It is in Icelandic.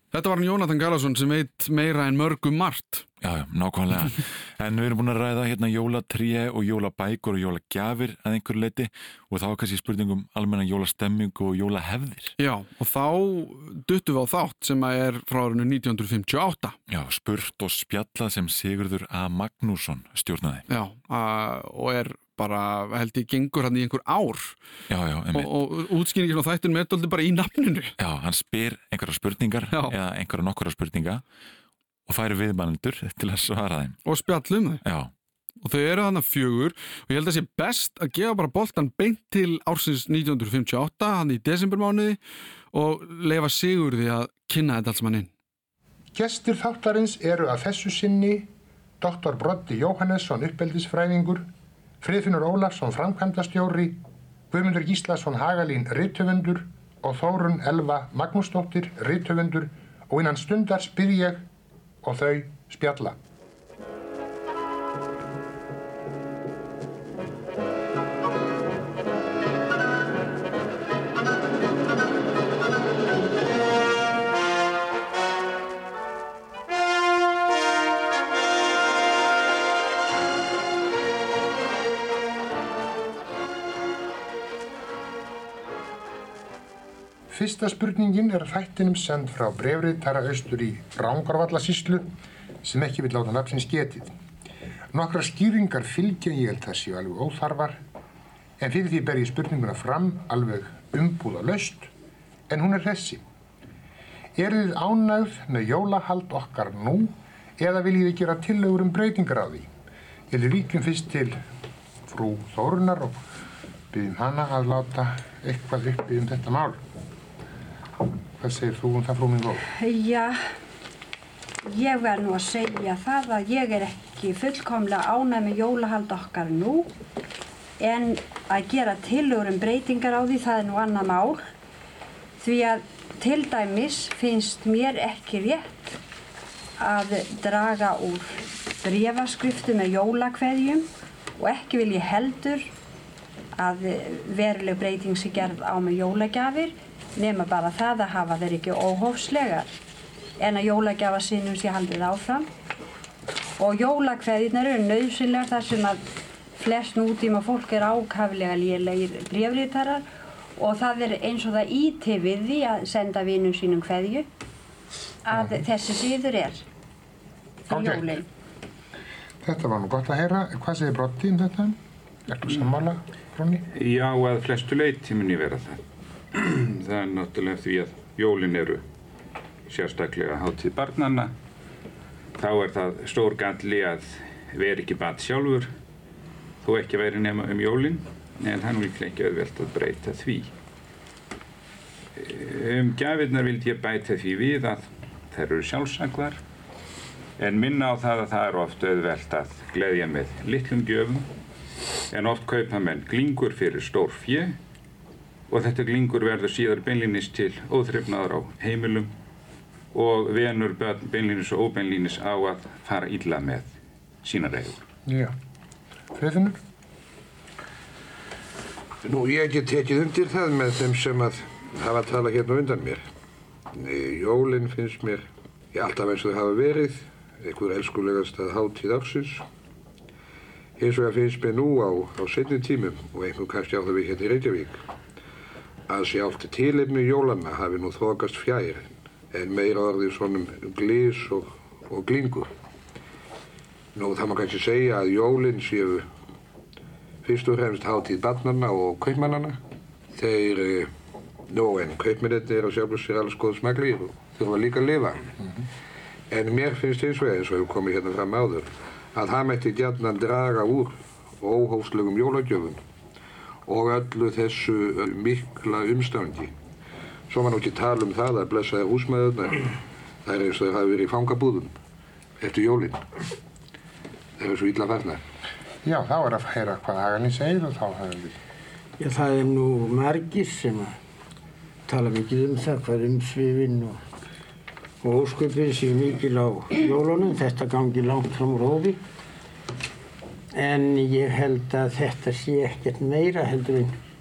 Þetta var Jónatan Garðarsson sem veit meira en mörgum margt. Já, nákvæmlega. en við erum búin að ræða hérna jólatríi og jólabækur og jólagjafir að einhverju leiti og þá kannski spurningum almenna jólastemming og jólahefðir. Já, og þá duttum við á þátt sem að er frá árinu 1958. Já, spurt og spjallað sem Sigurður A. Magnússon stjórnaði. Já, og er bara held ég gengur hann í einhver ár. Já, já, og, og útskýringin á þættun með þetta bara í nafninu. Já, hann spyr einhverja spurningar já. eða einhverja nokkura spurninga og færi viðmælendur til að svara þeim. Og spjallum þeim Já. Og þau eru þannig fjögur og ég held að það sé best að gefa bara boltan beint til ársins 1958 hann í desembermánuði og leifa sigur því að kynna þetta alls mann inn. Gestir þáttarins eru að þessu sinni Dr. Broddi Jóhannesson uppeldisfræðingur Friðfinnur Ólafsson framkvæmdastjóri, Guðmundur Gíslason Hagalín Rittöfundur og Þórun Elva Magnúsdóttir Rittöfundur og innan stundar spyr ég og þau spjalla. Fyrsta spurningin er hrættinum send frá brefriðtara austur í Rángarvallasíslu sem ekki vil láta nafnsins getið. Nokkra skýringar fylgja ég held þessi alveg óþarfar en fyrir því ber ég spurninguna fram alveg umbúða laust en hún er þessi. Er þið ánægð með jólahald okkar nú eða viljið þið gera tillögur um breytingar á því? Ég vil ríkjum fyrst til frú Þórunar og byggjum hana að láta eitthvað uppi um þetta mál. Hvað segir þú um það frú minn góð? Já, ég verð nú að segja það að ég er ekki fullkomlega ánæg með jólahald okkar nú en að gera tillögur um breytingar á því það er nú annað mál því að til dæmis finnst mér ekki rétt að draga úr brefaskriftu með jólakveðjum og ekki vil ég heldur að veruleg breyting sé gerð á með jólagjafir nema bara það að hafa þeir ekki óhófslegar en að jólagjafa sínum sé haldið áfram og jólakveðirnar eru nöðsynlegar þar sem að flest nútíma fólk er ákaflega lélegir brefritarar og það er eins og það íti við því að senda vinnum sínum kveðju að þessi síður er fyrir Ok. jólinn. Þetta var nú gott að heyra. Hvað segir Broddi um þetta? Ertu sammála, Bronni? Já, að flestu leyti mun ég vera það. það er náttúrulega því að jólin eru sérstaklega hátíð barnanna. Þá er það stór galli að vera ekki bat sjálfur, þó ekki að vera nema um jólin, en nú líklega ekki auðvelt að breyta því. Um gjafirnar vildi ég bæta því við að þær eru sjálfsagðar, en minna á það að það er oft auðvelt að gleðja með litlum gjöfum en oft kaupa menn glingur fyrir stór fjö og þetta glingur verður síðar beinlínis til óþrifnaðar á heimilum og venur börn beinlínis og óbeinlínis á að fara illa með sína reyður. Já. Friðfinnur? Nú, ég get tekið undir það með þeim sem að hafa talað hérna á undan mér. Nei, Jólinn finnst mér, ég alltaf eins og þau hafa verið, einhver elskulegast að hátíð ársins. Hins vegar finnst mér nú á, á setni tímum, og einhver kannski á það við hérna í Reykjavík, að sjálft tilefni jólanna hafi nú þokast fjær, en meira orðið svonum glís og, og glingur. Nú, það má kannski segja að jólinn séu fyrst og fremst hátíð barnanna og kaupmannana. Þeir, eh, nú en kaupmennirni er á sjálfur sér alls góð smaglir og þurfa líka að lifa. En mér finnst eins og eins og hefur komið hérna fram áður að það mætti gjarnan draga úr óhófslegum jólagjöfum og öllu þessu mikla umstangi. Svo maður ekki tala um það að blessaði húsmaðurnar, það er eins og þeir hafi verið í fangabúðum eftir jólinn. Þeir eru svo illa farnar. Já, þá er að heyra hvað Hagalín segir og þá hefur við. Já, það er nú margir sem að tala mikið um það, hvað umsvifin og, og ósköpin séu mikil á jólunum, þetta gangi langt fram rófi. En ég held að þetta sé ekkert meira heldur en